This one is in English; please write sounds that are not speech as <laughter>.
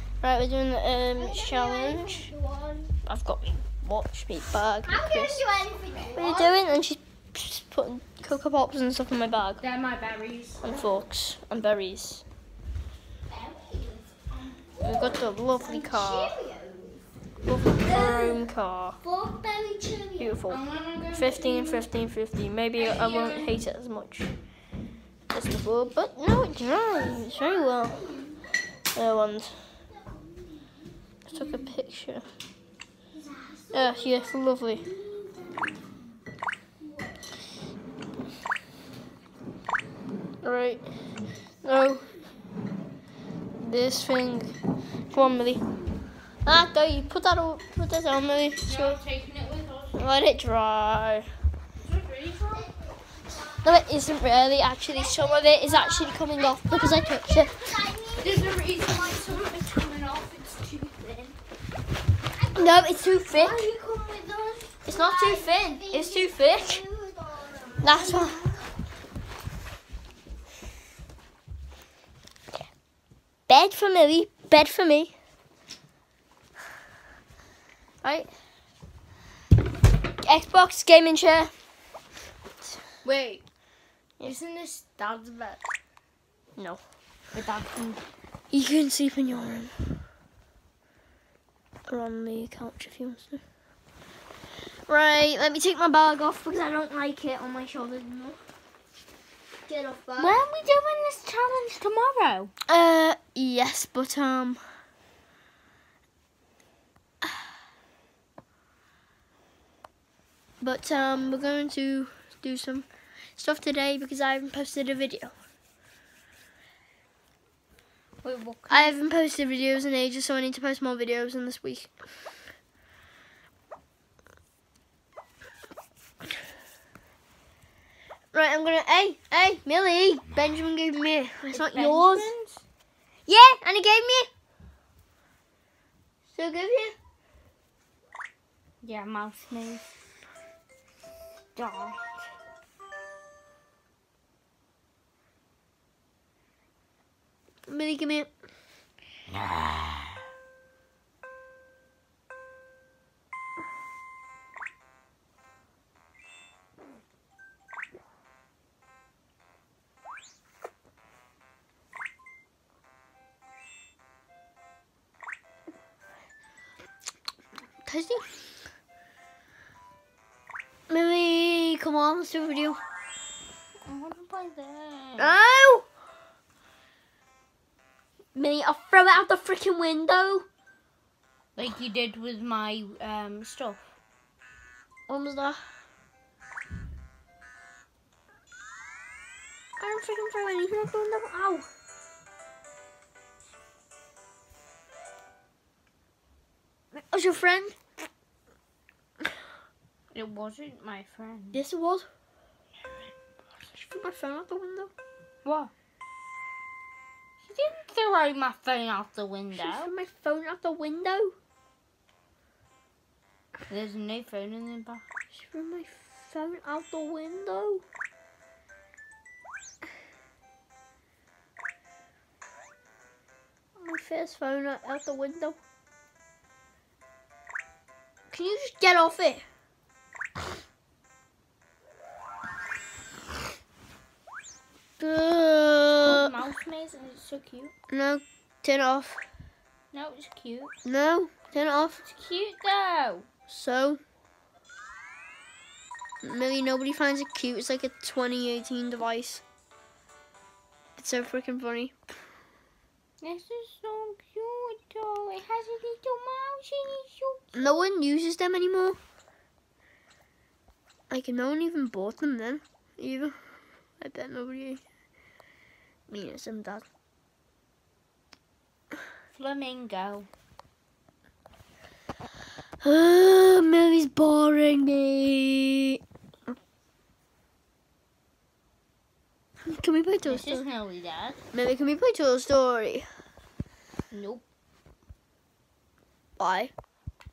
right, we're doing the um, challenge. I've got me watch, me bag. I'm me gonna do anything. What are you doing? And she's just putting cocoa pops and stuff in my bag. They're my berries. And forks and berries. We've got the lovely car. Lovely chrome car. Beautiful. And when I'm going 15, 15, 15. Maybe I won't hate it as much as before, but no, it drives very well. There ones. I took a picture. Yeah, yes, lovely. Right. No. This thing. Come on, Millie. Ah, go, you put that on, put that on, Millie. So You're taking it with us. let it dry. Is it really dry? No, it isn't really. Actually, some of it is actually coming off because I touched it. There's a reason why some of it's coming off. It's too thin. No, it's too thick. Why you with us? It's not too thin. It's too thick. That's why. Bed for Millie. Bed for me. Right. Xbox gaming chair. Wait. Isn't this dad's bed? No. But dad can You can sleep in your room. Or on the couch if you want to. Right, let me take my bag off because I don't like it on my shoulders anymore. Get off bag. When are we doing this challenge tomorrow? Uh, yes, but um. <sighs> But um, we're going to do some stuff today because I haven't posted a video. Wait? I haven't posted videos in ages, so I need to post more videos in this week. Right, I'm gonna. Hey, hey, Millie, Benjamin gave me. it. It's not yours. Yeah, and he gave me. So give you. Yeah, mouse nose. Dog. Millie, give me. Tasty. Millie, come on, let's do a video. I want to play. No! Millie, I'll throw it out the freaking window. Like you did with my um stuff. When was that? I don't freaking throw anything out the window. Ow! Was your friend? It wasn't my friend. Yes, it was. She threw my phone out the window. What? Didn't throw my phone out the window. She threw my phone out the window. There's no phone in the back. She threw my phone out the window. <sighs> My first phone out the window. Can you just get off it? Uh, mouse maze and it's so cute. no, turn it off. No, it's cute. No, turn it off. It's cute though. So, Millie, nobody finds it cute. It's like a 2018 device. It's so freaking funny. This is so cute though. It has a little mouse and it's so cute. No one uses them anymore. Like, no one even bought them then, either. I bet nobody. Me and some. Flamingo. Ah, oh, Millie's boring me. Can we play Toy This is Story? Millie Dad. Millie, can we play Toy Story? Nope. Why?